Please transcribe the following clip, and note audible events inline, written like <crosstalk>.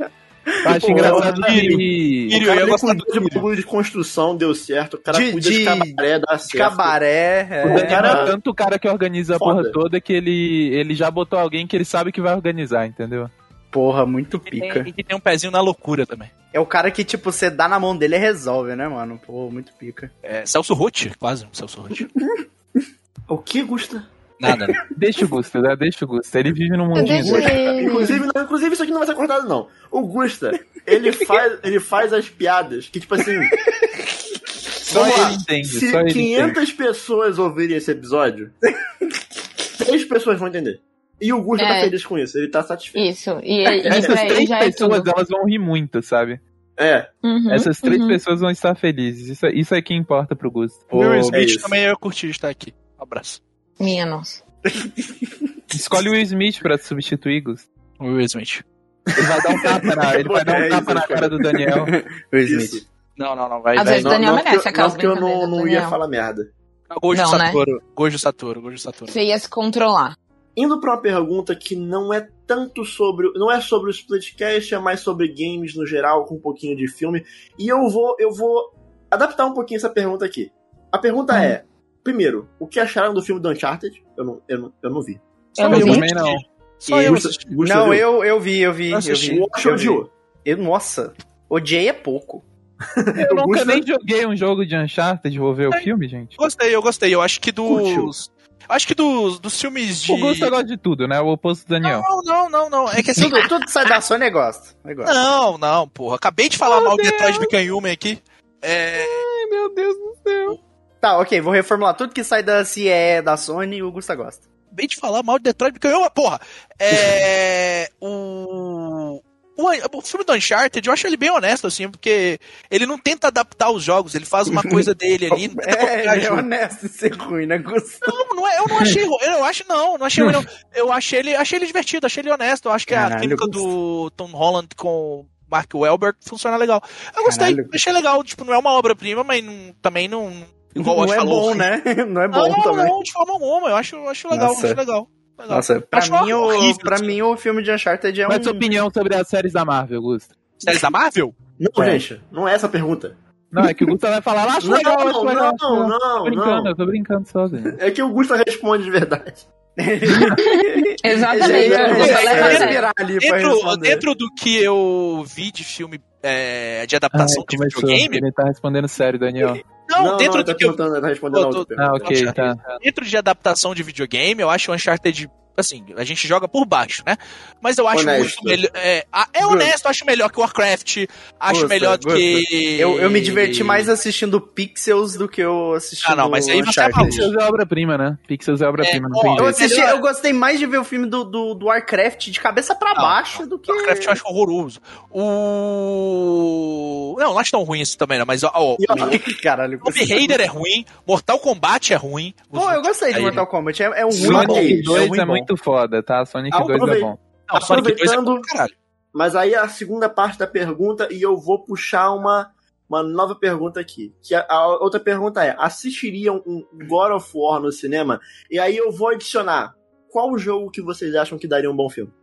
Eu acho Pô, é engraçado o Kiri. que. O Kiri, cara eu ele gosto cuidou do de Kiri. bagulho de construção, deu certo. O cara De- cuida de, de- cabaré, dá certo. Cabaré, O é. Daniel cara- é tanto o cara que organiza a Foda. porra toda que ele, ele já botou alguém que ele sabe que vai organizar, entendeu? Porra, muito E pica. tem, e que tem um pezinho na loucura também. É o cara que, tipo, você dá na mão dele e resolve, né, mano? Pô, muito pica. É, Celso Rotti, quase um Celso Rotti. O que, Gusta? Nada, <laughs> né? Deixa o Gusta, né? Deixa o Gusta. Ele vive num mundinho Deixa dele. ele. Inclusive, não, inclusive, isso aqui não vai ser cortado, não. O Gusta, ele faz, ele faz as piadas que, tipo assim, Só Vamos lá. ele entende, se só ele entende. 500 pessoas ouvirem esse <laughs> episódio, 3 pessoas vão entender. E o Gusta tá É. feliz com isso, ele tá satisfeito. Isso, e, e Essas pra ele três já é pessoas, tudo. elas vão rir muito, sabe? É, Uhum, Essas três uhum. pessoas vão estar felizes. Isso, isso é que importa pro Gusta. Pô, Will é Smith isso. também eu curti de estar aqui. Um abraço. Minha nossa. Escolhe o Will Smith pra substituir, Gusta. Will Smith. Ele vai dar um tapa na, ele vai É, dar um tapa na cara do Daniel. Will Smith. isso. Não, não, não. Vai, Às vai. vezes o Daniel porque merece eu- aquelas não porque eu não, brincadeiras do não ia Daniel. falar merda. Gojo Não, né? Satoru. Gojo Satoru. Gojo Satoru. Você ia se controlar. Indo pra uma pergunta que não é tanto sobre. Não é sobre o Splitcast, é mais sobre games no geral, com um pouquinho de filme. E eu vou, eu vou adaptar um pouquinho essa pergunta aqui. A Hum. pergunta é: primeiro, o que acharam do filme do Uncharted? Eu não, eu não, eu não vi. Eu não Eu vi. também não. Só eu Gusta- assisti. Gusta Não, viu? eu, eu vi, eu vi. Eu Eu, assisti. vi. O Osho eu vi. odiou. Eu- nossa, odiei é pouco. Eu nunca Gusta- nem joguei um jogo de Uncharted, vou ver o filme, gente. Gostei, eu gostei. Eu acho que dos. Curtiu. Acho que dos, dos filmes de. O Gusta gosta de tudo, né? O oposto do Daniel. Não, não, não, não. É <laughs> que assim. Tudo, tudo que sai da Sony eu gosto. Eu gosto. Não, não, porra. Acabei de falar mal de Detroit Become Human aqui. É. Ai, meu Deus do céu. Tá, ok, vou reformular. Tudo que sai da CIE da Sony, o Gusta gosta. Acabei de falar mal de Detroit Become Human, porra. <laughs> É. o. O, o filme do Uncharted, eu acho ele bem honesto, assim, porque ele não tenta adaptar os jogos, ele faz uma coisa dele ali. não tenta <laughs> copiar É, é jogo. honesto ser ruim, né, Gusta? Não, não é, eu não <laughs> achei ruim. Eu acho não, não achei ruim, não. Eu achei ele, achei ele divertido, achei ele honesto. Eu acho que a Caralho, química Gusta. do Tom Holland com o Mark Wahlberg funciona legal. Eu gostei, Caralho, achei legal. Tipo, não é uma obra-prima, mas não- também não. Igual o não Osh é falou. bom, né? <laughs> Não é bom Não, não, também. não, de forma alguma. Eu acho, eu acho legal, Nossa. acho legal. legal. Nossa, pra Acho mim, o, horrível, pra assim. mim o filme de Uncharted é Qual é a sua um... opinião sobre as séries da Marvel, Gusta? Séries da Marvel? Não, É. gente, não é essa a pergunta. Não, é que o Gusta vai falar, "Ah, acho Não, legal, acho não, legal. acho legal." não, Tô não, brincando, não. eu tô brincando só, gente. É que o Gusta responde de verdade. Exatamente. Ele- eu vou ele- falar ele- pra ele- você. respirar ali pra Dentro, responder. dentro do que eu vi de filme é, de Ai, adaptação de começou. videogame. Ele tá respondendo sério, Daniel. Não, dentro ele do tá que eu perguntando, ele tá respondendo a outra Ah, pergunta. ok, tá. Dentro de adaptação de videogame, eu acho o Uncharted assim, a gente joga por baixo, né? Mas eu acho Honesto. muito melhor. É, a- é Good. honesto, acho melhor que Warcraft, acho Gosto, melhor do gosto. que. Eu, eu me diverti mais assistindo Pixels do que eu assistindo Ah, não, mas aí você é Uncharted. maluco. Pixels é obra-prima, né? Pixels é obra-prima, É, não tem ó, Eu jeito. assisti, Melhor. eu gostei mais de ver o filme do, do, do Warcraft de cabeça pra Não, baixo do que. Warcraft eu acho horroroso. O. Não, não acho tão ruim isso também, não, mas ó, ó, E olha, <laughs> Caralho, eu Tomb Raider é ruim, Mortal Kombat é ruim. os Pô, eu gostei de Aí. Mortal Kombat. É, é um Sonic ruim Sonic bom. 2 é, um ruim bom. muito foda, tá? Sonic Ah, 2 é aproveita. bom. Não, Sonic 2 é bom pra caralho. Mas aí a segunda parte da pergunta, e eu vou puxar uma, uma nova pergunta aqui. Que a, a outra pergunta é: assistiriam um God of War no cinema? E aí eu vou adicionar. Qual jogo que vocês acham que daria um bom filme?